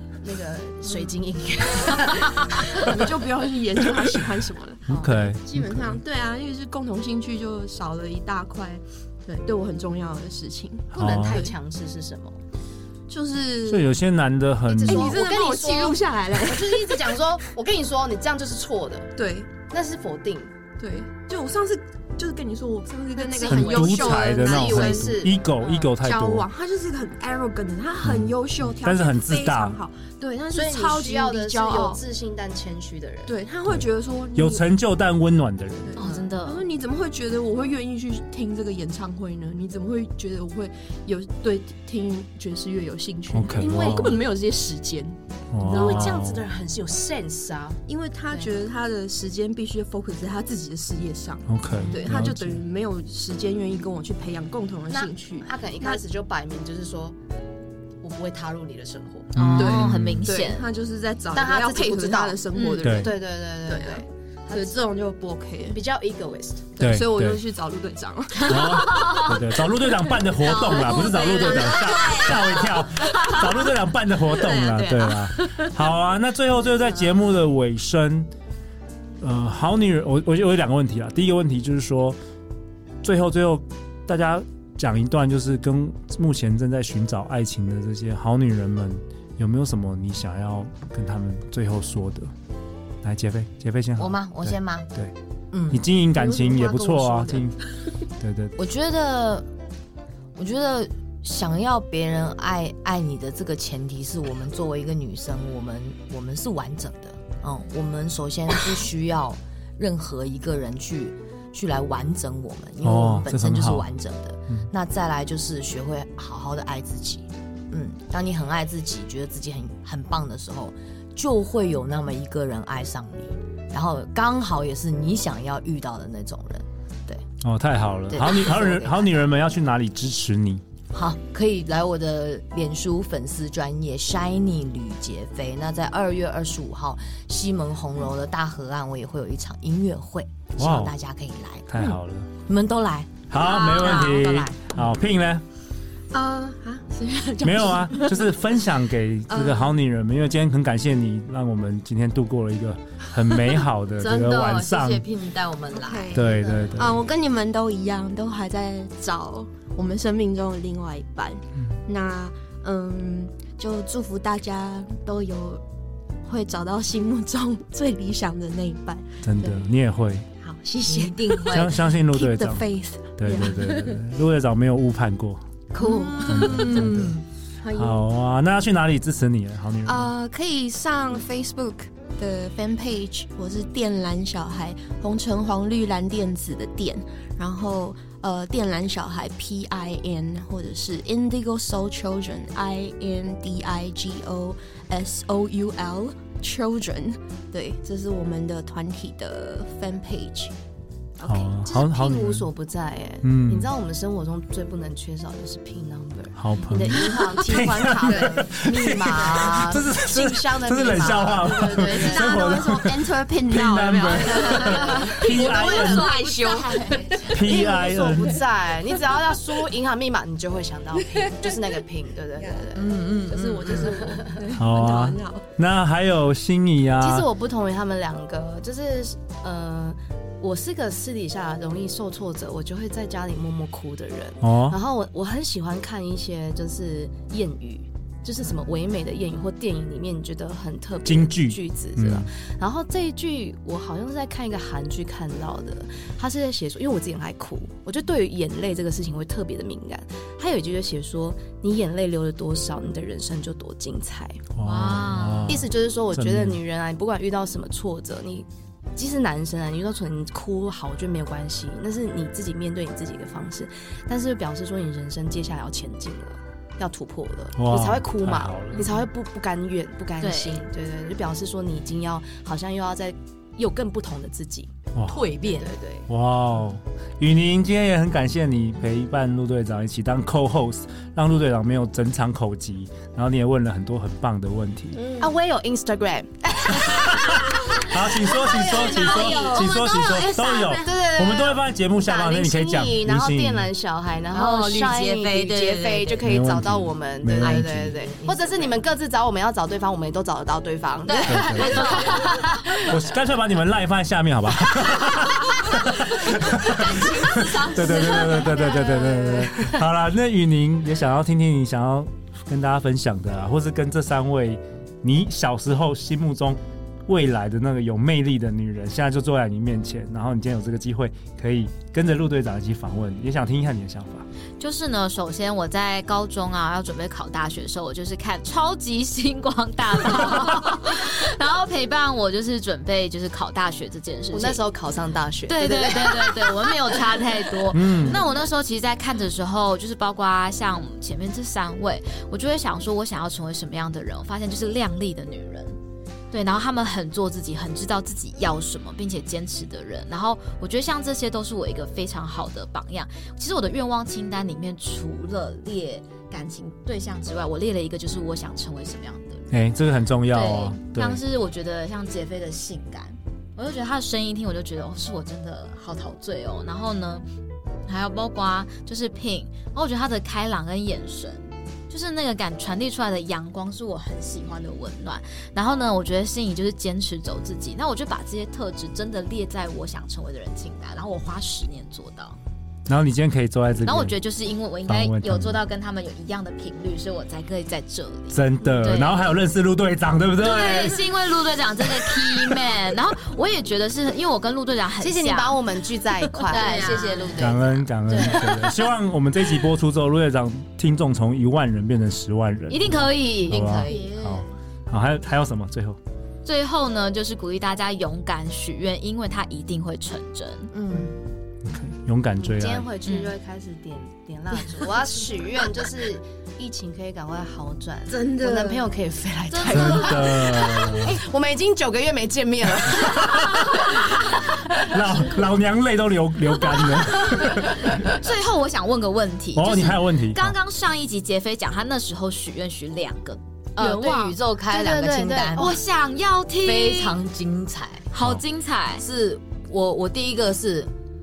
那个水晶音乐？我们就不要去研究他喜欢什么了。 OK，基本上对啊，因为是共同兴趣，就少了一大块。对，对我很重要的事情好不能太强势是什么？就是，所以有些男的很一直哎、说你真的我跟你帮我说记录下来了。我就是一直讲说，我跟你说，你这样就是错的，对那是否定。对，就我上次就是跟你说，我上次跟那个很优独秀裁的的那自以种为很是独 ego ego 太嗯交多嗯往，，他就是一个很 arrogant 的，他很优秀，条件但是很自大非常好，对，但所以是你超需级要无敌的是骄有傲，自信但谦虚的人。啊对他会觉得说你有成就但温暖的人。对哦真的他说你怎么会觉得我会愿意去听这个演唱会呢？你怎么会觉得我会有对听爵士乐有兴趣呢 OK，哦因为哇根本没有这些时间。因为这样子的人很是有 sense 啊，因为他觉得他的时间必须 focus 在他自己的事业上，哦 OK，对，了他就解等于没有时间愿意跟我去培养共同的兴趣。他可能一开始就摆明就是说，我不会踏入你的生活。对哦，很明对显，他就是在找一但个他要自己配不合知道他的生活的嗯人，对对对对对，所以这种就不 OK 了。比较 egoist。对所以我就对去找陆队长了。哦对对，找陆队长办的活动啦，不是找陆队长，吓吓我一跳，找陆队长办的活动啦，对对啦。好啊，那最后就在节目的尾声，呃，好女人，我我有两个问题啊。第一个问题就是说，最后最后大家讲一段，就是跟目前正在寻找爱情的这些好女人们，有没有什么你想要跟他们最后说的？来，杰飞，杰飞先好，我吗？我对先吗？对，嗯你，经营感情你也有什不么嗯话跟我错啊，说的经营，对对我觉得，我觉得想要别人爱爱你的这个前提是我们作为一个女生，我们我们是完整的，嗯，我们首先不需要任何一个人去去来完整我们，因为我哦们本身就这很是好完整的。嗯那再来就是学会好好的爱自己，嗯，当你很爱自己，觉得自己很很棒的时候，就会有那么一个人爱上你，然后刚好也是你想要遇到的那种人。哦，太好了！对好女好是我女的好女人们要去哪里支持你？好，可以来我的脸书粉丝专业 Shiny 吕杰飞。那在二月二十五号，西门红楼的大河岸，我也会有一场音乐会，希哇哦望大家可以来，太好了，你们都来。好，没问好题来。好，聘呢？啊啊，随便讲没有 啊，就是分享给这个好女人们，因为今天很感谢你，让我们今天度过了一个很美好 的这真个的，哦晚谢上谢。聘带我们来。对对对，啊，我跟你们都一样，都还在找我们生命中的另外一半。那嗯，就祝福大家都有会找到心目中最理想的那一半。真的你也会好，谢你一谢。定会，相相信陆队 Keep the 长， faith，对对对对，对陆队长没有误判过，嗯 cool。真的真的。可以。好啊，那要去哪里支持你呢？好女人？呃，可以上 Facebook 的 Fan Page，我是电蓝小孩，红橙黄绿蓝靛紫的电，然后呃电蓝小孩 P I N 或者是 Indigo Soul Children I N D I G O S O U L Children，对，这是我们的团体的 Fan Page。好啊，就是好好女拼无人，所不在哎。嗯你知道我们生活中最不能缺少就是 PIN number，好你朋的友银。行提款卡的密码， 这是信箱的这密是码，冷笑话吗对对对， 生活的 Enter Pin Pin Now 有没有？ P 我 I 也说 N 害羞， P 无 I 所不 N，在，你只要要输银行密码，你就会想到 PIN，就是那个 PIN，对对对对对。嗯嗯，就是我就是好啊。那还有心仪啊，其实我不同于他们两个，就是呃，我是个私底下容易受挫折，我就会在家里默默哭的人。哦，然后我我很喜欢看一些就是谚语，就是什么唯美的谚语或电影里面你觉得很特别的金句句子，对吧嗯？，然后这一句我好像是在看一个韩剧看到的，他是在写说，因为我自己很爱哭，我就对于眼泪这个事情会特别的敏感。他有一句就写说，你眼泪流了多少，你的人生就多精彩。哇，意思就是说，我觉得正面女人啊，你不管遇到什么挫折，你即使男生啊，你遇到挫折你哭好，我觉得没有关系，那是你自己面对你自己的方式。但是表示说，你人生接下来要前进了。要突破哇了，你才会哭太嘛好了，你才会不不甘愿、不甘心，对对对，就表示说你已经要好像又要再有更不同的自己，蜕变对。对哇哦，雨宁今天也很感谢你陪伴陆队长一起当 co-host，让陆队长没有整场口急，然后你也问了很多很棒的问题。对。啊，我也有 Instagram，好，请说，请说，请说，请说，请说，都有，对对对，我们都会放在节目下打方，那林你可以心讲怡，林然后心怡电缆小孩，然然后后吕上一杰飞名对杰对飞对就可以没问找到题我们，对没对问对题对对，或者是你们各自找我们要找对方，我们也都找得到对方。对，对对我干脆把你们赖放在下面，好吧？对对对对对对对对对对对。好了，那雨宁也想要听听你想要跟大家分享的啊，或是跟这三位你小时候心目中未来的那个有魅力的女人，现在就坐在你面前，然后你今天有这个机会可以跟着陆队长一起访问，也想听一下你的想法。就是呢，首先我在高中啊要准备考大学的时候，我就是看《超级星光大道》，然后陪伴我就是准备就是考大学这件事情。我那时候考上大学，对对对对对，我们没有差太多。嗯，那我那时候其实，在看的时候，就是包括像前面这三位，我就会想说，我想要成为什么样的人？我发现就是靓丽的女人，对，然后她们很做自己，很知道自己要什么，并且坚持的人。然后我觉得像这些都是我一个非常好的榜样。其实我的愿望清单里面，除了列感情对象之外，我列了一个，就是我想成为什么样的人。哎、这个很重要哦。对，对，像是我觉得像杰飞的性感，我就觉得他的声音一听我就觉得哦，是我真的好陶醉哦。然后呢，还有包括就是 Pink，然后我觉得他的开朗跟眼神。就是那个感传递出来的阳光是我很喜欢的温暖，然后呢，我觉得心仪就是坚持走自己，那我就把这些特质真的列在我想成为的人清单，然后我花十年做到，然后你今天可以坐在这里，然后我觉得就是因为我应该访问他有们做到跟他们有一样的频率，所以我才可以在这里。真的，对然后还有认识陆队长，对不对？对，是因为陆队长真的 key man，然后我也觉得是因为我跟陆队长很谢像，谢你把我们聚在一块，对啊谢谢陆队感恩感恩，对希望我们这一集播出之后，陆队长听众从一万人变成十万人，一定可以，好不好可以。好，好，还有还有什么？最后，最后呢，就是鼓励大家勇敢许愿，因为它一定会成真。嗯，勇敢追啊今天爱，回去就会开始点点蜡烛，我要许愿就是疫情可以赶快好转，真我男朋友可以飞来台真湾。的， 我们已经九个月没见面了， 老老娘泪都流流干了。嗯最后我想问个问题，哦，就你是还有问题？刚刚上一集杰飞讲他那时候许愿许两个呃，愿对望宇，宙开两个清单，哦我想要听，非常精彩。好精彩，是我我第一个是，